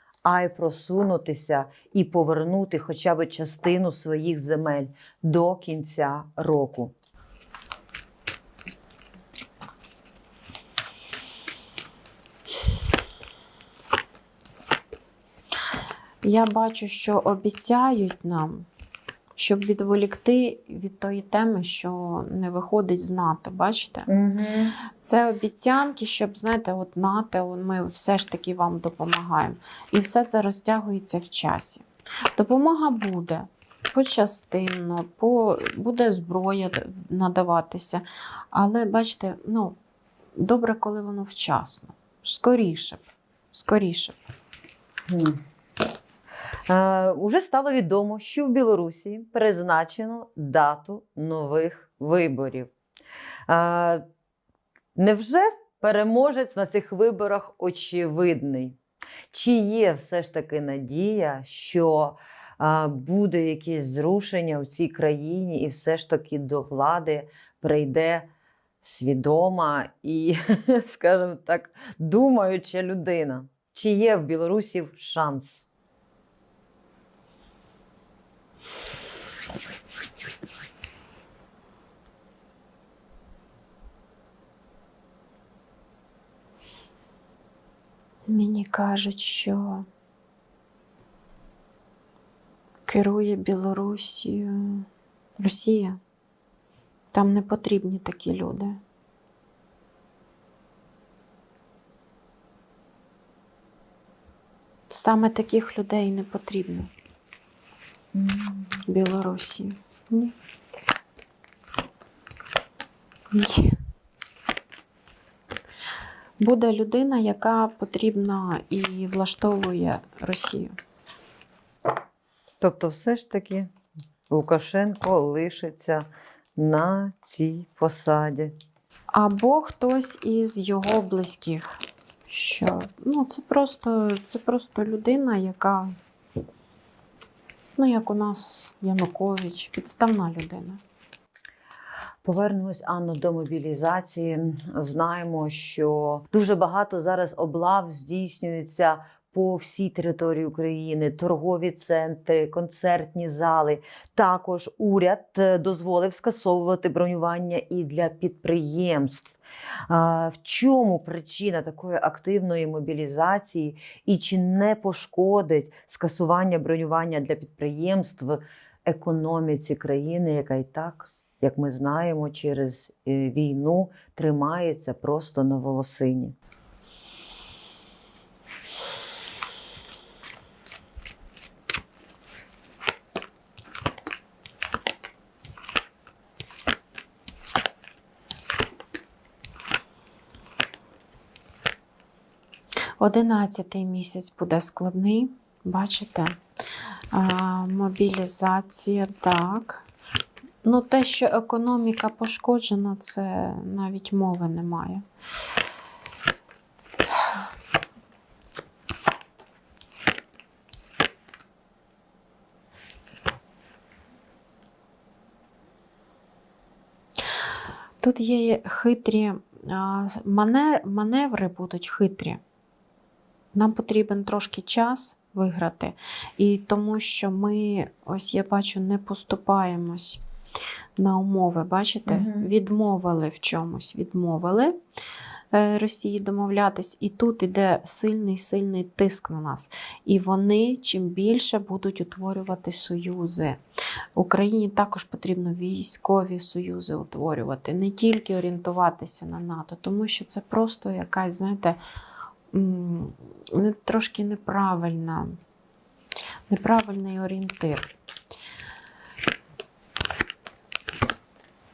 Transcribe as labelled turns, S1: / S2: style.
S1: а й просунутися і повернути хоча б частину своїх земель до кінця року?
S2: Я бачу, що обіцяють нам, щоб відволікти від тої теми, що не виходить з НАТО. Бачите?
S1: Угу.
S2: Це обіцянки, щоб, знаєте, от НАТО, ми все ж таки вам допомагаємо. І все це розтягується в часі. Допомога буде почастинно, по, буде зброя надаватися. Але бачите, ну, добре, коли воно вчасно. Скоріше б. Скоріше б.
S1: Е, уже стало відомо, що в Білорусі призначено дату нових виборів. Е, невже переможець на цих виборах очевидний? Чи є все ж таки надія, що е, буде якесь зрушення в цій країні, і все ж таки до влади прийде свідома і, скажімо так, думаюча людина? Чи є в білорусів шанс?
S2: Мені кажуть, що керує Білорусією Росія. Там не потрібні такі люди. Саме таких людей не потрібно Білорусі. Ні. Ні. Буде людина, яка потрібна і влаштовує Росію.
S1: Тобто, все ж таки Лукашенко лишиться на цій посаді.
S2: Або хтось із його близьких. Що ну, це просто, це просто людина, яка, ну, як у нас Янукович, підставна людина.
S1: Повернемось Анно до мобілізації. Знаємо, що дуже багато зараз облав здійснюється по всій території України, торгові центри, концертні зали. Також уряд е, дозволив скасовувати бронювання і для підприємств. В чому причина такої активної мобілізації, і чи не пошкодить скасування бронювання для підприємств економіці країни, яка і так як ми знаємо, через е, війну тримається просто на волосині.
S2: Одинадцятий місяць буде складний, бачите? Мобілізація, так. Ну, те, що економіка пошкоджена, це навіть мови немає. Тут є хитрі маневри будуть хитрі. Нам потрібен трошки час виграти, і тому що ми, ось я бачу, не поступаємось на умови. Бачите,
S1: Мгм.
S2: відмовили в чомусь, відмовили е, Росії домовлятись, і тут іде сильний сильний тиск на нас. І вони чим більше будуть утворювати союзи. Україні також потрібно військові союзи утворювати, не тільки орієнтуватися на НАТО, тому що це просто якась, знаєте, трошки неправильна, неправильний орієнтир.